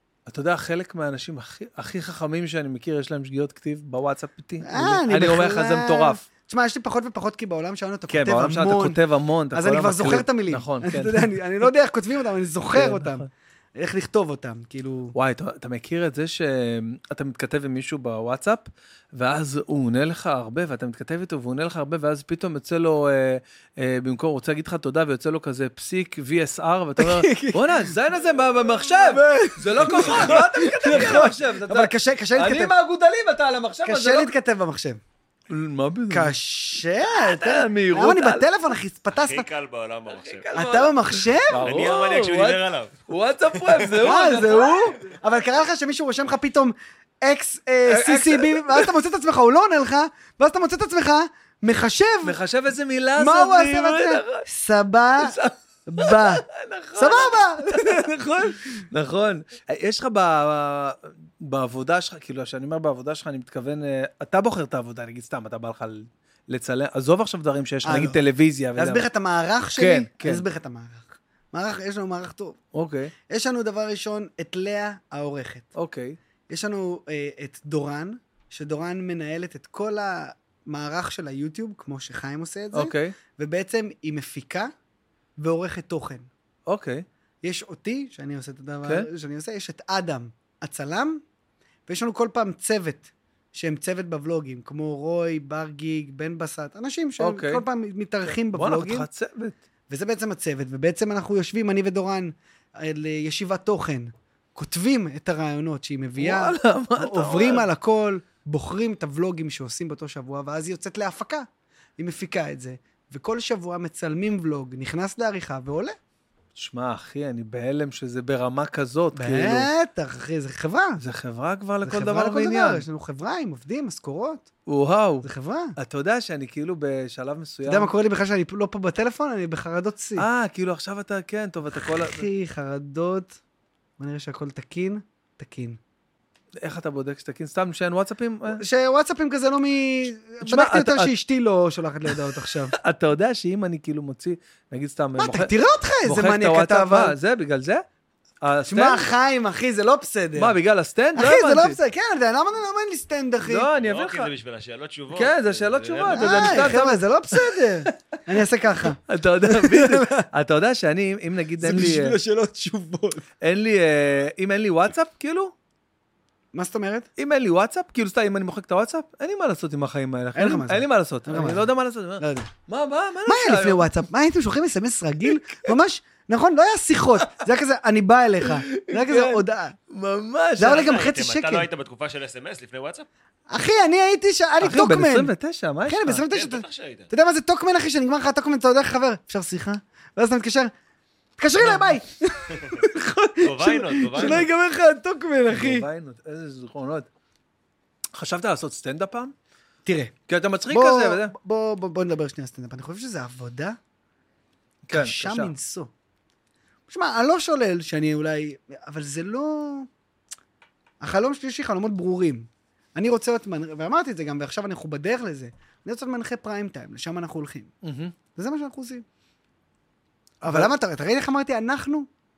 אתה יודע, חלק מהאנשים הכי- הכי חכמים שאני מכיר, יש להם שגיאות כתיב בוואטסאפ איתי. אה, אני אני אומר לך, בכלל- זה מטורף. תשמע, יש לי פחות ופחות, כי בעולם שלנו אתה כן, כותב בעולם שאתה המון. כותב המון, אתה אז כל אני היום כבר זוכר מקליט. את המילים. נכון, אתה כן. יודע, אני, אני לא יודע איך כותבים אותם, אני כן, זוכר אותם. נכון. איך לכתוב אותם, כאילו... וואי, אתה, אתה מכיר את זה שאתה מתכתב עם מישהו בוואטסאפ, ואז הוא עונה לך הרבה, ואתה מתכתב איתו והוא עונה לך הרבה, ואז פתאום יוצא לו, אה, אה, במקום, הוא רוצה להגיד לך תודה, ויוצא לו כזה פסיק VSR, ואתה אומר, בואנה, הזין הזה מה- מה- במחשב, זה לא כוחות, מה אתה מתכתב איתי במחשב? אתה- נכון, אבל קשה, קשה אני להתכתב. מהגודלים, אתה על המחשב, אז זה קשה לא... להתכתב במחשב. מה בזה? קשה, אתה... אתה, מהירות למה אני על- בטלפון, אחי, פטס... הכי קל בעולם במחשב. אתה במחשב? ברור, אני המניאק שהוא וואט- דיבר עליו. וואטסאפ ווב, זה הוא. אה, לא זה הוא? אבל קרה לך שמישהו רושם לך פתאום אקס אה, אה, CCB, ואז אתה מוצא את עצמך, הוא לא עונה לך, ואז אתה מוצא את עצמך מחשב, מחשב איזה מילה מה הוא אני לא עשה אומר וזה? סבבה. נכון. סבבה. נכון, נכון. יש לך ב- בעבודה שלך, כאילו, כשאני אומר בעבודה שלך, אני מתכוון, אה, אתה בוחר את העבודה, נגיד סתם, אתה בא לך ל- לצלם, עזוב עכשיו דברים שיש לך, אה, נגיד לא. טלוויזיה. וזה. להסביר לך את המערך שלי? כן, כן. אני אסביר לך את המערך. מערך, יש לנו מערך טוב. אוקיי, יש לנו דבר ראשון, את לאה העורכת. אוקיי. יש לנו אה, את דורן, שדורן מנהלת את כל המערך של היוטיוב, כמו שחיים עושה את זה, אוקיי, ובעצם היא מפיקה ועורכת תוכן. אוקיי. יש אותי, שאני עושה את הדבר כן. כן? שאני עושה, יש את אדם, הצלם, ויש לנו כל פעם צוות, שהם צוות בוולוגים, כמו רוי, בר גיג, בן בסט, אנשים שכל אוקיי. פעם מתארחים בואנה, בוולוגים, אבל אתה צוות. וזה בעצם הצוות, ובעצם אנחנו יושבים, אני ודורן, על אה, ישיבת תוכן, כותבים את הרעיונות שהיא מביאה, וואלה, מה אתה עוברים אומר? על הכל, בוחרים את הוולוגים שעושים באותו שבוע, ואז היא יוצאת להפקה. היא מפיקה את זה, וכל שבוע מצלמים ולוג, נכנס לעריכה ועולה. שמע, אחי, אני בהלם שזה ברמה כזאת, כאילו. בטח, אחי, זה חברה. זה חברה כבר זה לכל חברה דבר לכל דבר, ועניין. יש לנו חברה עם עובדים, משכורות, וואו. זה חברה. אתה יודע שאני כאילו בשלב אתה מסוים... יודע מה קורה לי בכלל שאני לא פה בטלפון? אני בחרדות שיא. אה, כאילו עכשיו אתה, כן, טוב, אתה כל... ה- אחי, חרדות. בוא נראה שהכל תקין, תקין. איך אתה בודק שתקין? סתם שאין וואטסאפים? אה? שוואטסאפים כזה לא מ... תשמע, בדקתי אתה- יותר אתה- שאשתי לא שולחת לי הודעות עכשיו. אתה יודע שאם אני כאילו מוציא, נגיד סתם, מה, מוחק- אתה תראה אותך איזה מוחק את מניאק הוואטסאפ, אתה אבל. מה, זה, בגלל זה? שמע, הסטנד? חיים, אחי, זה לא בסדר. מה, בגלל הסטנד? אחי, זה לא הבנתי. בסדר. כן, אתה יודע, למה למה אין לי סטנד, אחי? לא, אני לא, אביא לך. כי זה בשביל השאלות תשובות. כן, זה שאלות תשובות. אתה יודע, די, נכתב- חבר'ה, זה לא בסדר. אני אעשה ככה. אתה יודע, בדיוק. אתה יודע שאני, אם נגיד אין לי, אה, השאלות תשובות. אין לי, אה, אם אין לי וואטסאפ, כאילו, מה זאת אומרת? אם אין לי וואטסאפ, כאילו, סתם, אם אני מוחק את הוואטסאפ, אין לי מה לעשות עם החיים האלה. אחי. אין לך מה לעשות. אין לי מה לעשות. אין לך מה אני לא יודע מה לעשות. אני אומר, לא יודע. מה, מה, מה מה נעשה היה לפני היום? וואטסאפ? מה הייתם שולחים אס.אם.אס רגיל? ממש, נכון, לא היה שיחות. זה היה כזה, אני בא אליך. זה היה כזה כן. הודעה. ממש. זה היה אחי. עולה גם הייתם, חצי אתה לא שקל. היית בתקופה של אס.אם.אס לפני וואטסאפ? אחי, אני הייתי ש... היה לי אחי, הוא בן טוקמן. 29, מה יש אחי, לך? אני ב-29. כן, בטח שהיית. אתה יודע מה זה טוקמן, אחי? שנגמר לך הטוקמן, אתה יודע איך חבר, אפשר שיחה? ואז אתה מתקשר, תתקשרי אליי, ביי. גוביינות, שלא גוביינות. ייגמר לך הטוקמן, אחי. גוביינות, איזה זיכרונות. חשבת לעשות סטנדאפ פעם? תראה. כי אתה מצחיק בוא- כזה, וזה. בוא, בוא, בוא נדבר שנייה על סטנדאפ. אני חושב שזו עבודה כן, קשה מנשוא. שמע, אני לא שולל שאני אולי... אבל זה לא... החלום שלי יש לי חלומות ברורים. אני רוצה להיות מנחה, ואמרתי את זה גם, ועכשיו אנחנו בדרך לזה. אני רוצה להיות מנחה פריים טיים, לשם אנחנו הולכים. מהמם. וזה מה שאנחנו עושים. אבל למה אתה... תראי איך אמרתי אנחנו?